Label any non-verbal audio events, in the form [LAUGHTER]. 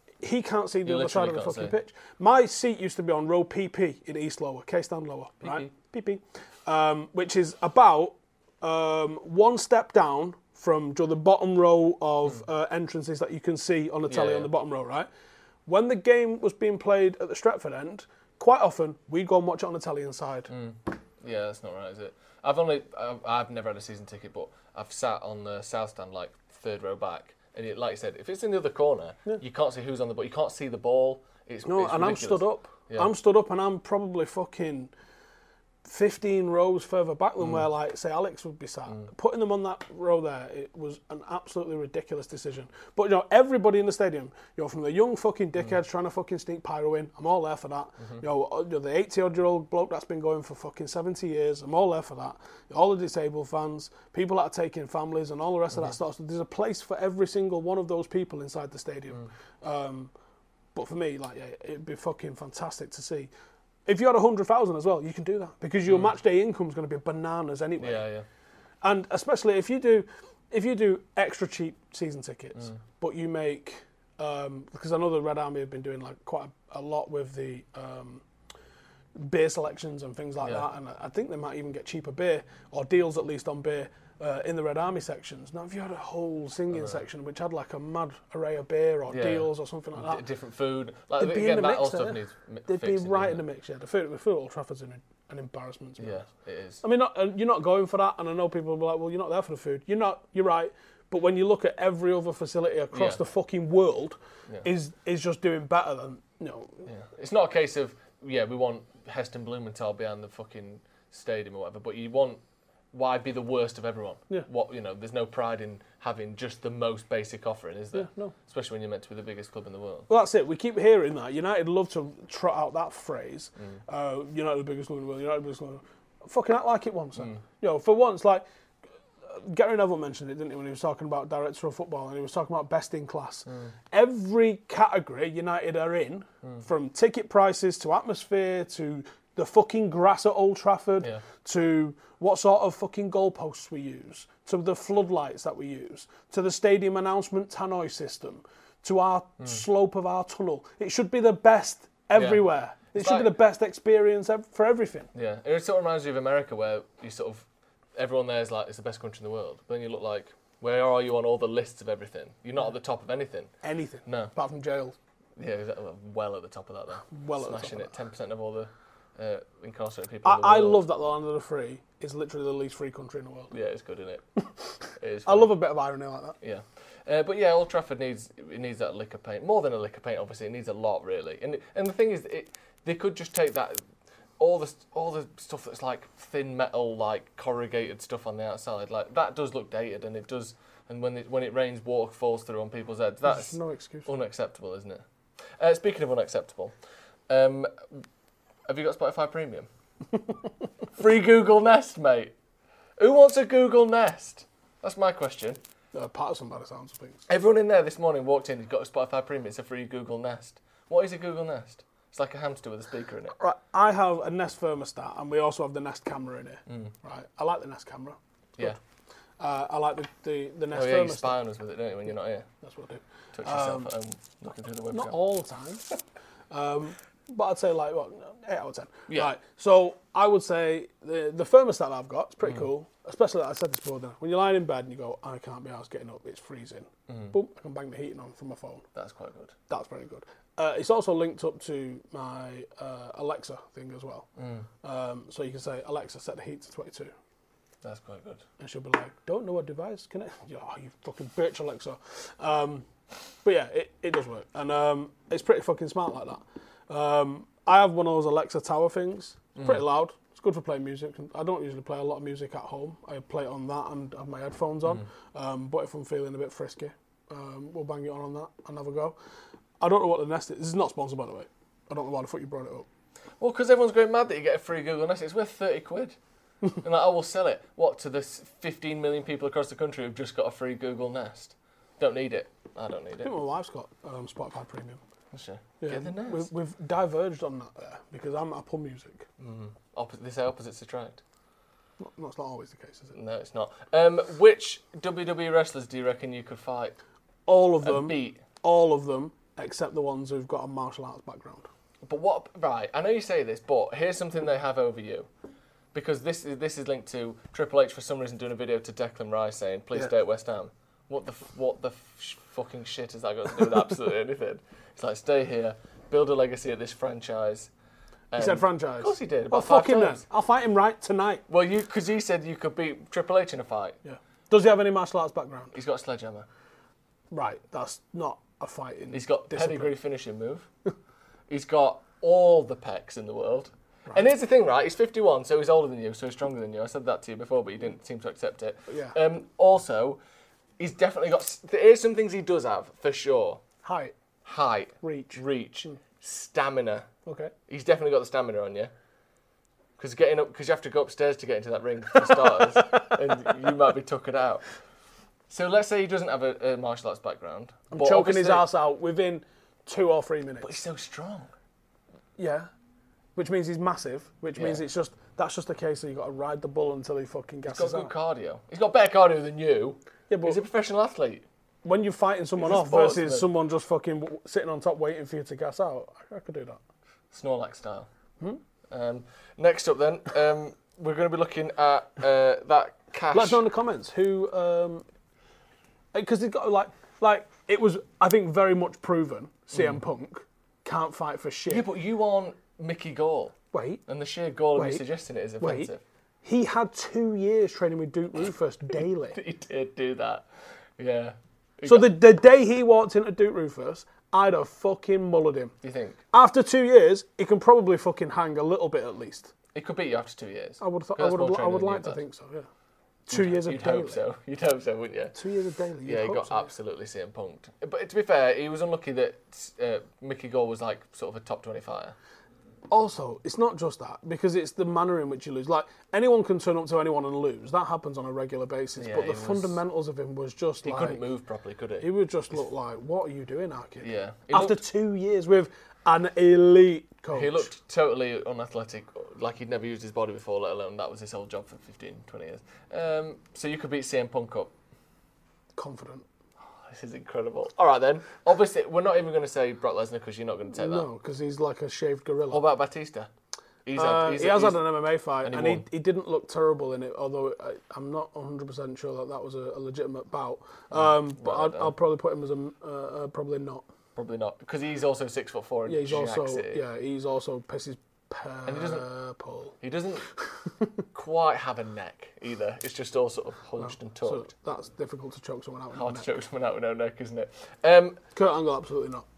he can't see the You other side of the fucking see. pitch. My seat used to be on row PP in East Lower, K stand lower, right? PP, um, which is about um, one step down from the bottom row of uh, entrances that you can see on the telly. Yeah, on the bottom row, right? When the game was being played at the Stretford end, quite often we'd go and watch it on the telly inside. Mm. Yeah, that's not right, is it? I've only, I've, I've never had a season ticket, but I've sat on the south stand, like third row back, and it, like I said, if it's in the other corner, you can't see who's on the ball. You can't see the ball. It's No, it's and I'm stood up. Yeah. I'm stood up, and I'm probably fucking 15 rows further back Mm. than where, like, say, Alex would be sat. Putting them on that row there, it was an absolutely ridiculous decision. But, you know, everybody in the stadium, you know, from the young fucking Mm. dickheads trying to fucking sneak pyro in, I'm all there for that. Mm-hmm. You, know, uh, you know, the 80 odd year old bloke that's been going for fucking 70 years, I'm all there for that. All the disabled fans, people that are taking families, and all the rest of Mm-hmm. that stuff. So there's a place for every single one of those people inside the stadium. Mm. Um, but for me, like, yeah, it'd be fucking fantastic to see. If you had 100,000 as well, you can do that because your match day income is going to be bananas anyway. Mm. Yeah, yeah. And especially if you do, if you do extra cheap season tickets, Mm. but you make um, because I know the Red Army have been doing like quite a, a lot with the um, beer selections and things like Yeah. that, and I think they might even get cheaper beer or deals at least on beer. Uh, in the Red Army sections. Now, if you had a whole singing section which had like a mad array of beer or Yeah. deals or something like D- that, different food. Like they'd be again, in the mix there. needs mi- They'd be right in the mix. Yeah, the food, the food at Old Trafford's an, an embarrassment. Yeah, honest. it is. I mean, not, uh, you're not going for that, and I know people will be like, "Well, you're not there for the food." You're not. You're right. But when you look at every other facility across Yeah. the fucking world, Yeah. is is just doing better than you know. Yeah. It's not a case of yeah, we want Heston Blumenthal behind the fucking stadium or whatever, but you want why be the worst of everyone? Yeah. What you know, there's no pride in having just the most basic offering, is there? Yeah, no. Especially when you're meant to be the biggest club in the world. Well, that's it. We keep hearing that United love to trot out that phrase. Mm. Uh, United the biggest club in the world. United the biggest club. in the world. Fucking act like it once. Mm. You know, for once, like. Gary Neville mentioned it, didn't he, when he was talking about director of football and he was talking about best in class. Mm. Every category United are in, from ticket prices to atmosphere to the fucking grass at Old Trafford Yeah. to what sort of fucking goalposts we use, to the floodlights that we use, to the stadium announcement tannoy system, to our Hmm. slope of our tunnel. It should be the best everywhere. It It's should be the best experience for everything. Yeah, it sort of reminds me of America, where you sort of everyone there is like it's the best country in the world, but then you look like where are you on all the lists of everything? You're not at the top of anything. Anything. No. Apart from jail. Yeah, well at the top of that though. Well at the top smashing it. Ten percent of all the uh, incarcerated people. I, I love that the land of the free is literally the least free country in the world. Yeah, it's good, isn't it? [LAUGHS] it is. I love a bit of irony like that. Yeah, uh, but yeah, Old Trafford needs it needs that lick of paint more than a lick of paint. Obviously, it needs a lot really. And and the thing is, it they could just take that all the all the stuff that's like thin metal, like corrugated stuff on the outside. Like that does look dated, and it does. And when it when it rains, water falls through on people's heads. That's There's no excuse. unacceptable, isn't it? Uh, speaking of unacceptable, um, have you got Spotify Premium? [LAUGHS] Free Google Nest, mate. Who wants a Google Nest? That's my question. Uh, Patterson by the sounds of things. Everyone in there this morning walked in, he's got a Spotify Premium, it's a free Google Nest. What is a Google Nest? It's like a hamster with a speaker in it. Right, I have a Nest thermostat, and we also have the Nest camera in here. Mm. Right, I like the Nest camera. Yeah. Uh, I like the the, the Nest Oh yeah, you spy on us with it, don't you, when you're not here? That's what I do. Touch yourself at home, looking through the website. Um, Not all the time. [LAUGHS] um, but I'd say like what eight out of ten. Yeah. Right. So I would say the the thermostat I've got is Mm. pretty cool. Especially like I said this morning, when you're lying in bed and you go, I can't be asked getting up, it's freezing. Mm. Boom, I can bang the heating on from my phone. That's quite good. That's very good. Uh, it's also linked up to my uh, Alexa thing as well. Mm. Um, so you can say, Alexa, set the heat to 22. That's quite good. And she'll be like, don't know what device can it? [LAUGHS] Oh, you fucking bitch, Alexa. Um, but yeah, it, it does work. And um, it's pretty fucking smart like that. Um, I have one of those Alexa Tower things. It's pretty loud. It's good for playing music. I don't usually play a lot of music at home. I play it on that and have my headphones on. Um, but if I'm feeling a bit frisky, um, we'll bang it on on that and have a go. I don't know what the Nest is. This is not sponsored, by the way. I don't know why the fuck you brought it up. Well, because everyone's going mad that you get a free Google Nest. It's worth 30 quid. [LAUGHS] and like, I will sell it. What, to the 15 million people across the country who've just got a free Google Nest? Don't need it. I don't need I it. think my wife's got um, Spotify Premium. Sure. Yeah, Get the Nest. We've, we've diverged on that there because I'm Apple Music. Oppo- they say opposites attract. Not, that's not always the case, is it? No, it's not. Um, which WWE wrestlers do you reckon you could fight All of them, beat? all of them, except the ones who've got a martial arts background. But what? Right, I know you say this, but here's something they have over you, because this is this is linked to Triple H for some reason doing a video to Declan Rice saying, "Please Yeah. stay at West Ham." What the what the f- fucking shit has that got to do with absolutely [LAUGHS] anything? It's like stay here, build a legacy at this franchise. He Um, said franchise. Of course he did. Well, fuck him then. I'll fight him right tonight. Well, you because you said you could beat Triple H in a fight. Yeah. Does he have any martial arts background? He's got a sledgehammer. Right. That's not a fighting. He's got discipline. pedigree finishing move. [LAUGHS] he's got all the pecs in the world. And here's the thing, right? He's 51, so he's older than you, so he's stronger than you. I said that to you before, but you didn't seem to accept it. Yeah. Um, also, he's definitely got. Here's some things he does have for sure: Height. height, Reach. reach, hmm. stamina. Okay. He's definitely got the stamina on you. Because getting up, because you have to go upstairs to get into that ring for starters, [LAUGHS] and you might be tuckered out. So let's say he doesn't have a, a martial arts background. I'm choking his ass out within two or three minutes. But he's so strong. Yeah. Which means he's massive. Which means it's just that's just a case that you got to ride the bull until he fucking He's gasses got good out. cardio. He's got better cardio than you. Yeah, but- he's a professional athlete. when you're fighting someone He's off versus someone just fucking sitting on top waiting for you to gas out, I, I could do that. Snorlax style. Hmm? Um, next up, then, um, we're going to be looking at uh, that cash. Let us know in the comments who, because it got like, like it was, I think, very much proven. CM Punk can't fight for shit. Yeah, but you aren't Mickey Gall. wait, And the sheer gall of you suggesting it is wait. He had two years training with Duke Roufus [LAUGHS] daily. He did do that. Yeah. He So got- the, the day he walked into Duke Roufus, I'd have fucking mullered him. Do you think? After two years, he can probably fucking hang a little bit at least. He could beat you after two years. I would, th- I would, more I would like to think so. Yeah. Two years of You'd daily. hope so. You'd hope so, wouldn't you? Two years of daily. you'd Yeah, he got so. absolutely CM punked. But to be fair, he was unlucky that uh, Mickey Gall was like sort of a top 20 fighter. Also, it's not just that because it's the manner in which you lose. Like anyone can turn up to anyone and lose. That happens on a regular basis. Yeah, but the was- fundamentals of him was just He like couldn't move properly, could he? He would just look like, what are you doing, Aki? Yeah. He After looked- two years with an elite coach. He looked totally unathletic, like he'd never used his body before, let alone that was his whole job for 15, 20 years. Um, so you could beat CM Punk up. confident. This is incredible. All right, then. Obviously, we're not even going to say Brock Lesnar because you're not going to take that. No, because he's like a shaved gorilla. What about Batista? He's Uh, he's he has he's- had an MMA fight, and and, he he, didn't look terrible in it. Although I, I'm not 100 percent sure that that was a, a legitimate bout. Um, but I'd, I'll probably put him as a uh, uh, probably not. Probably not, because he's also six foot four Yeah, he's also it. yeah he's also pisses he doesn't- purple. He doesn't [LAUGHS] quite have a neck either. It's just all sort of hunched and So tucked. that's difficult to choke someone out. with Hard the to neck. choke someone out with no neck, isn't it? Um, Kurt Angle, absolutely not.